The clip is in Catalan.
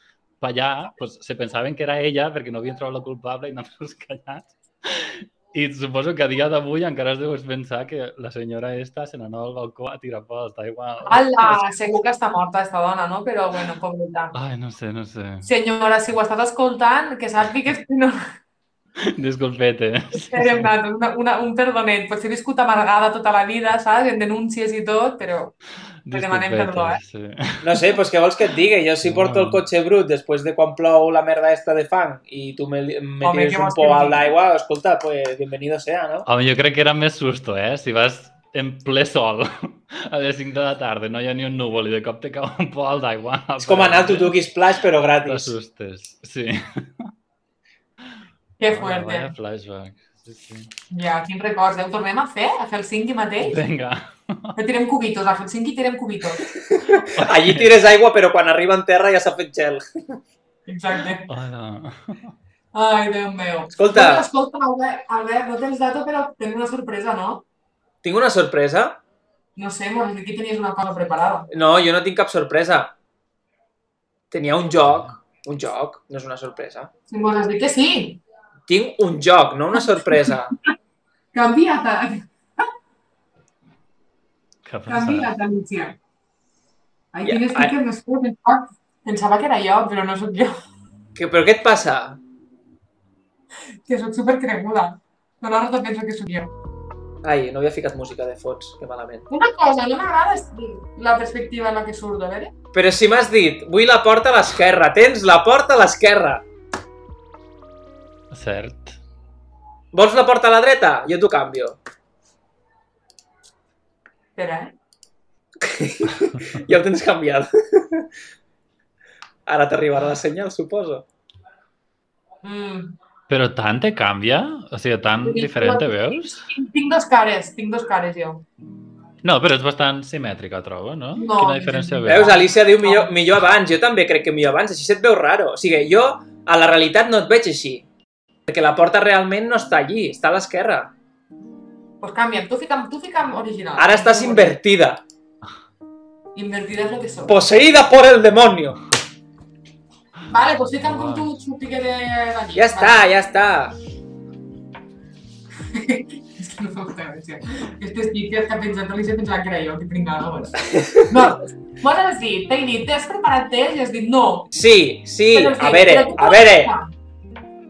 pa allà, pues, se pensaven que era ella perquè no havien trobat la culpable i nosaltres callats. I suposo que a dia d'avui encara has de pensar que la senyora esta se n'anava al balcó a tirar pols d'aigua. Ala, segur que està morta esta dona, no? Però, bueno, pobreta. Ai, no sé, no sé. Senyora, si ho estàs escoltant, que sàpigues que no, Disculpetes. Era una, una, una, un perdonet. Potser he viscut amargada tota la vida, saps? En denúncies i tot, però... Te demanem perdó, eh? Sí. No sé, pues què vols que et digui? Jo si porto el cotxe brut després de quan plou la merda esta de fang i tu me, me Home, tires què un vols que po et a digui? l'aigua, escolta, pues bienvenido sea, no? Home, jo crec que era més susto, eh? Si vas en ple sol a les 5 de la tarda, no hi ha ni un núvol i de cop te cau un poal d'aigua. És com anar al Tutuki Splash, però gratis. T'assustes, sí. Que Ah, fuerte. vaya flashback. Sí, sí. Ja, quins records. Eh? Ho tornem a fer? A Helsinki mateix? Vinga. Que tirem cubitos, a Helsinki tirem cubitos. Allí tires aigua, però quan arriba en terra ja s'ha fet gel. Exacte. Hola. Ai, Déu meu. Escolta. Bueno, escolta, Albert, Albert, no tens data, però tenim una sorpresa, no? Tinc una sorpresa? No sé, m'ho has dit que tenies una cosa preparada. No, jo no tinc cap sorpresa. Tenia un joc, un joc, no és una sorpresa. Si m'ho has dit que sí, Tinc un joc, no una sorpresa. canvia't, eh, Què ha passat? canvia't, Alicia. Ai, Ja, yeah, quin sticker més fort, més fort. Pensava que era jo, però no sóc jo, Que, però què et passa? que sóc supercreguda. No, no, no penso que sóc jo. Ai, no havia ficat música de fons, que malament. Una cosa, no m'agrada la perspectiva en la que surto, a veure? Però si m'has dit, vull la porta a l'esquerra, tens la porta a l'esquerra. Cert. Vols la porta a la dreta? Jo t'ho canvio. Espera, eh? Ja ho tens canviat. Ara t'arribarà la senyal, suposo. Mm. Però tant te canvia? O sigui, tan Sí, diferent te però- veus? Tinc, tinc dos cares, tinc dos cares jo. No, però és bastant simètrica, trobo, no? No, Quina diferència no. veus? Veus, Alicia diu millor, millor abans. Jo també crec que millor abans, així se't veu raro. O sigui, jo a la realitat no et veig així. Perquè la porta realment no està allí, està a l'esquerra. Pues canvia'm, tu fica'm, tu fica'm original. Ara estàs invertida. Invertida és el que soc. Poseïda por el demonio. Vale, pues fica'm com tu sortigue de d'allí. Ja està, Ah. ja està. És que no fa molta gràcia. Este sticker que ha penjat l'Alicia pensava que era jo, que pringada, bueno. No, m'ho has dit, t'he dit, t'has preparat test i has dit no. Sí, sí, Però has a dit, veure, però tu a pots veure. ficar.